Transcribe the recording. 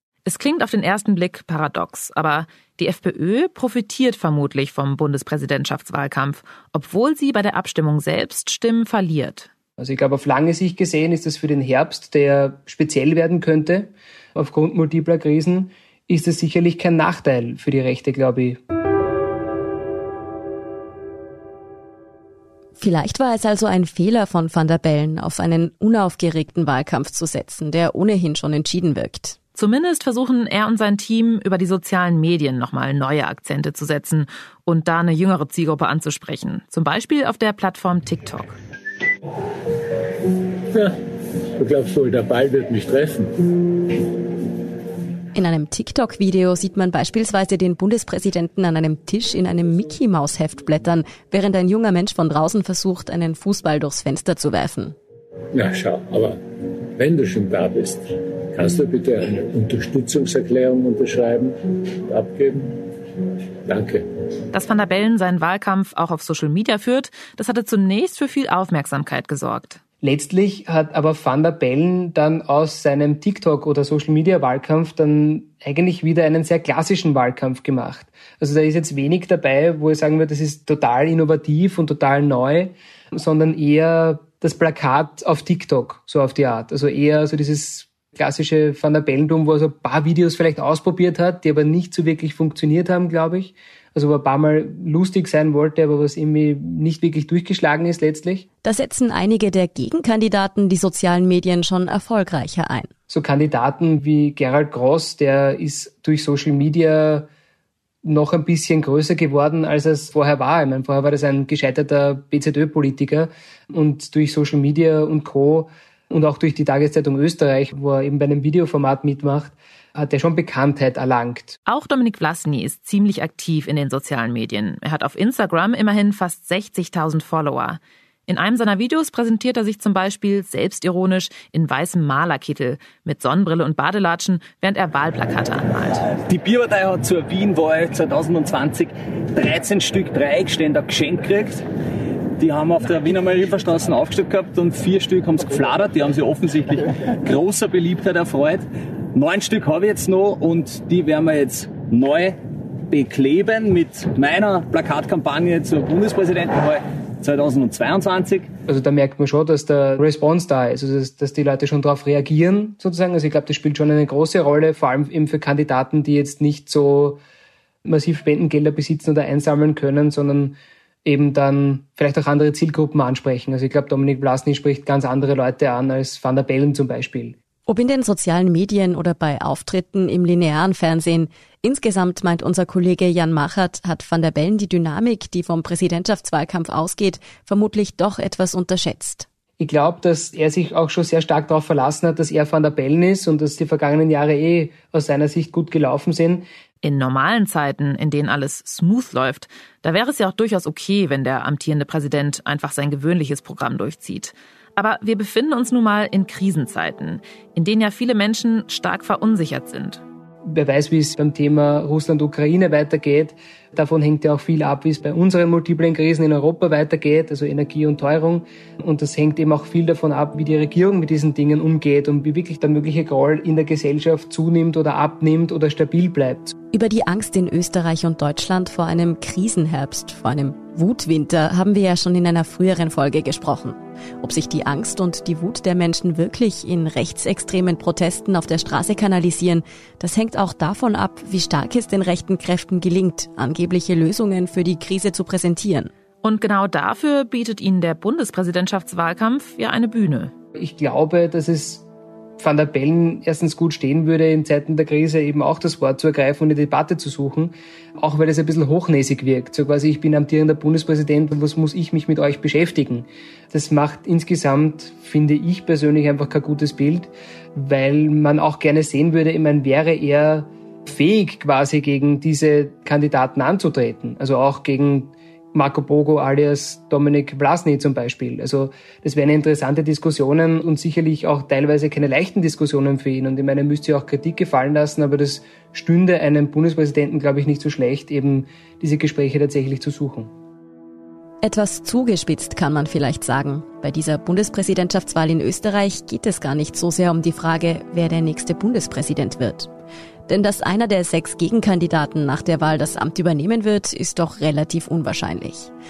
Es klingt auf den ersten Blick paradox, aber die FPÖ profitiert vermutlich vom Bundespräsidentschaftswahlkampf, obwohl sie bei der Abstimmung selbst Stimmen verliert. Also ich glaube, auf lange Sicht gesehen ist es für den Herbst, der speziell werden könnte, aufgrund multipler Krisen, ist es sicherlich kein Nachteil für die Rechte, glaube ich. Vielleicht war es also ein Fehler von Van der Bellen, auf einen unaufgeregten Wahlkampf zu setzen, der ohnehin schon entschieden wirkt. Zumindest versuchen er und sein Team über die sozialen Medien nochmal neue Akzente zu setzen und da eine jüngere Zielgruppe anzusprechen. Zum Beispiel auf der Plattform TikTok. Ja, du glaubst wohl, der Ball wird mich treffen. In einem TikTok-Video sieht man beispielsweise den Bundespräsidenten an einem Tisch in einem Mickey-Maus-Heft blättern, während ein junger Mensch von draußen versucht, einen Fußball durchs Fenster zu werfen. Na schau, aber wenn du schon da bist, kannst du bitte eine Unterstützungserklärung unterschreiben und abgeben? Danke. Dass Van der Bellen seinen Wahlkampf auch auf Social Media führt, das hatte zunächst für viel Aufmerksamkeit gesorgt. Letztlich hat aber Van der Bellen dann aus seinem TikTok- oder Social-Media-Wahlkampf dann eigentlich wieder einen sehr klassischen Wahlkampf gemacht. Also da ist jetzt wenig dabei, wo ich sagen würde, das ist total innovativ und total neu, sondern eher das Plakat auf TikTok, so auf die Art. Also eher so dieses klassische Van der Bellentum, wo er so ein paar Videos vielleicht ausprobiert hat, die aber nicht so wirklich funktioniert haben, glaube ich also wo ein paar Mal lustig sein wollte, aber was irgendwie nicht wirklich durchgeschlagen ist letztlich. Da setzen einige der Gegenkandidaten die sozialen Medien schon erfolgreicher ein. So Kandidaten wie Gerald Gross, der ist durch Social Media noch ein bisschen größer geworden, als es vorher war. Ich meine, vorher war das ein gescheiterter BZÖ-Politiker und durch Social Media und Co. und auch durch die Tageszeitung Österreich, wo er eben bei einem Videoformat mitmacht, hat er schon Bekanntheit erlangt. Auch Dominik Vlasny ist ziemlich aktiv in den sozialen Medien. Er hat auf Instagram immerhin fast 60.000 Follower. In einem seiner Videos präsentiert er sich zum Beispiel selbstironisch in weißem Malerkittel mit Sonnenbrille und Badelatschen, während er Wahlplakate anmalt. Die Bierpartei hat zur Wienwahl 2020 13 Stück Dreieckständer geschenkt gekriegt. Die haben auf der Wiener Marienstraße aufgestellt gehabt und vier Stück haben es gefladert. Die haben sich offensichtlich großer Beliebtheit erfreut. Neun Stück habe ich jetzt noch und die werden wir jetzt neu bekleben mit meiner Plakatkampagne zur Bundespräsidentenwahl 2022. Also da merkt man schon, dass der Response da ist, also dass, dass die Leute schon darauf reagieren sozusagen. Also ich glaube, das spielt schon eine große Rolle, vor allem eben für Kandidaten, die jetzt nicht so massiv Spendengelder besitzen oder einsammeln können, sondern eben dann vielleicht auch andere Zielgruppen ansprechen. Also ich glaube, Dominik Blasny spricht ganz andere Leute an als Van der Bellen zum Beispiel. Ob in den sozialen Medien oder bei Auftritten im linearen Fernsehen, insgesamt meint unser Kollege Jan Machert, hat Van der Bellen die Dynamik, die vom Präsidentschaftswahlkampf ausgeht, vermutlich doch etwas unterschätzt. Ich glaube, dass er sich auch schon sehr stark darauf verlassen hat, dass er Van der Bellen ist und dass die vergangenen Jahre eh aus seiner Sicht gut gelaufen sind. In normalen Zeiten, in denen alles smooth läuft, da wäre es ja auch durchaus okay, wenn der amtierende Präsident einfach sein gewöhnliches Programm durchzieht. Aber wir befinden uns nun mal in Krisenzeiten, in denen ja viele Menschen stark verunsichert sind. Wer weiß, wie es beim Thema Russland-Ukraine weitergeht. Davon hängt ja auch viel ab, wie es bei unseren multiplen Krisen in Europa weitergeht, also Energie und Teuerung. Und das hängt eben auch viel davon ab, wie die Regierung mit diesen Dingen umgeht und wie wirklich der mögliche Groll in der Gesellschaft zunimmt oder abnimmt oder stabil bleibt. Über die Angst in Österreich und Deutschland vor einem Krisenherbst, vor einem Wutwinter haben wir ja schon in einer früheren Folge gesprochen. Ob sich die Angst und die Wut der Menschen wirklich in rechtsextremen Protesten auf der Straße kanalisieren, das hängt auch davon ab, wie stark es den rechten Kräften gelingt, angebliche Lösungen für die Krise zu präsentieren. Und genau dafür bietet ihnen der Bundespräsidentschaftswahlkampf ja eine Bühne. Ich glaube, dass es Van der Bellen erstens gut stehen würde, in Zeiten der Krise eben auch das Wort zu ergreifen und eine Debatte zu suchen, auch weil es ein bisschen hochnäsig wirkt. So quasi, ich bin amtierender Bundespräsident und was muss ich mich mit euch beschäftigen? Das macht insgesamt, finde ich persönlich, einfach kein gutes Bild, weil man auch gerne sehen würde, ich meine, wäre er fähig quasi gegen diese Kandidaten anzutreten, also auch gegen Marco Bogo alias Dominik Vlasny zum Beispiel. Also das wären interessante Diskussionen und sicherlich auch teilweise keine leichten Diskussionen für ihn. Und ich meine, er müsste ja auch Kritik gefallen lassen, aber das stünde einem Bundespräsidenten, glaube ich, nicht so schlecht, eben diese Gespräche tatsächlich zu suchen. Etwas zugespitzt kann man vielleicht sagen. Bei dieser Bundespräsidentschaftswahl in Österreich geht es gar nicht so sehr um die Frage, wer der nächste Bundespräsident wird. Denn dass einer der sechs Gegenkandidaten nach der Wahl das Amt übernehmen wird, ist doch relativ unwahrscheinlich.